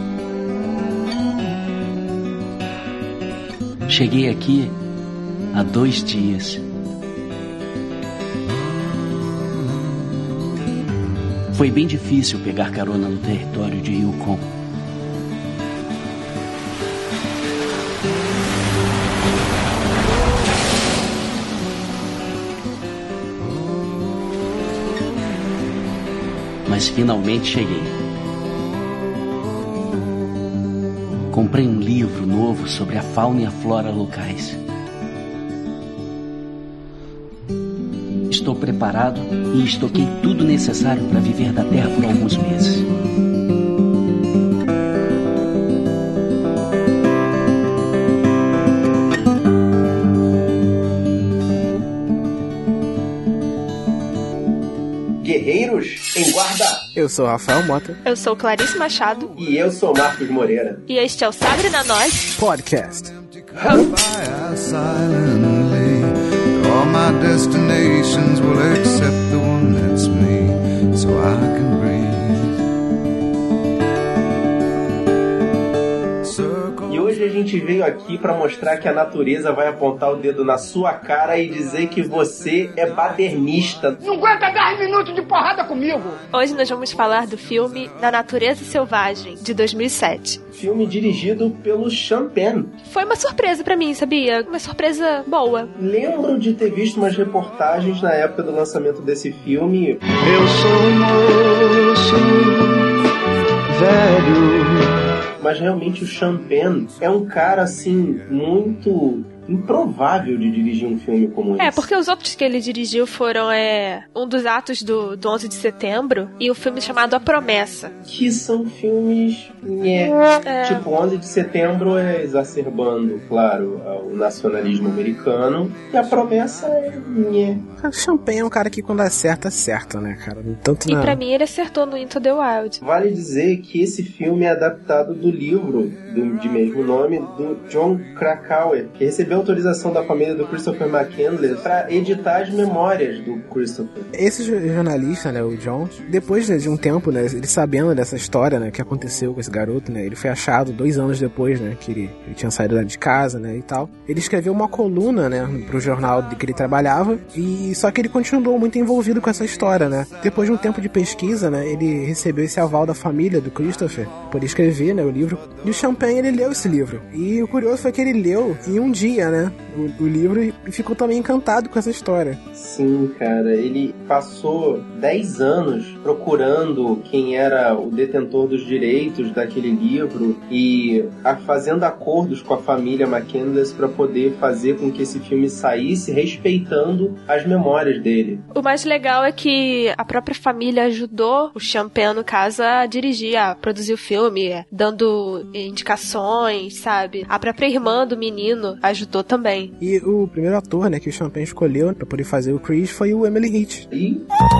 Cheguei aqui há dois dias. Foi bem difícil pegar carona no território de Yukon. Mas finalmente cheguei. Comprei um livro novo sobre a fauna e a flora locais. Estou preparado e estoquei tudo necessário para viver da terra por alguns meses. Eu sou Rafael Mota. Eu sou Clarice Machado. E eu sou Marcos Moreira. E este é o Sabre na Nós Podcast. silently. All my destinations will accept the gente veio aqui para mostrar que a natureza vai apontar o dedo na sua cara e dizer que você é badernista. Não aguenta 10 minutos de porrada comigo. Hoje nós vamos falar do filme Na Natureza Selvagem, de 2007. Filme dirigido pelo Sean Penn. Foi uma surpresa pra mim, sabia? Uma surpresa boa. Lembro de ter visto umas reportagens na época do lançamento desse filme. Eu sou um moço velho. Mas realmente o Penn é um cara assim muito improvável de dirigir um filme como esse. É, porque os outros que ele dirigiu foram é, um dos atos do, do 11 de setembro e o filme chamado A Promessa. Que são filmes. Nhé. É. Tipo, 11 de setembro é exacerbando, claro, o nacionalismo americano. E a promessa é. Nhé. O Champagne é um cara que quando acerta, acerta, né, cara? Tanto E na... pra mim ele acertou no Into the Wild. Vale dizer que esse filme é adaptado do livro do- de mesmo nome do John Krakauer, que recebeu autorização da família do Christopher McCandless para editar as memórias do Christopher. Esse jo- jornalista, né, o John, depois né, de um tempo, né, ele sabendo dessa história, né, que aconteceu com esse garoto, né, ele foi achado dois anos depois, né, que ele, ele tinha saído de casa, né, e tal. Ele escreveu uma coluna, né, pro jornal de que ele trabalhava, e só que ele continuou muito envolvido com essa história, né. Depois de um tempo de pesquisa, né, ele recebeu esse aval da família do Christopher, por escrever, né, o livro, e o Champagne, ele leu esse livro. E o curioso foi que ele leu em um dia, né, o, o livro, e ficou também encantado com essa história. Sim, cara, ele passou 10 anos procurando quem era o detentor dos direitos daquele livro e a- fazendo acordos com a família McCandless para poder fazer com que esse filme saísse respeitando as memórias dele. O mais legal é que a própria família ajudou o Champagne, no caso, a dirigir, a produzir o filme, é, dando indicações, sabe? A própria irmã do menino ajudou também. E o primeiro ator, né, que o Champagne escolheu pra poder fazer o Chris foi o Emily Hitch. E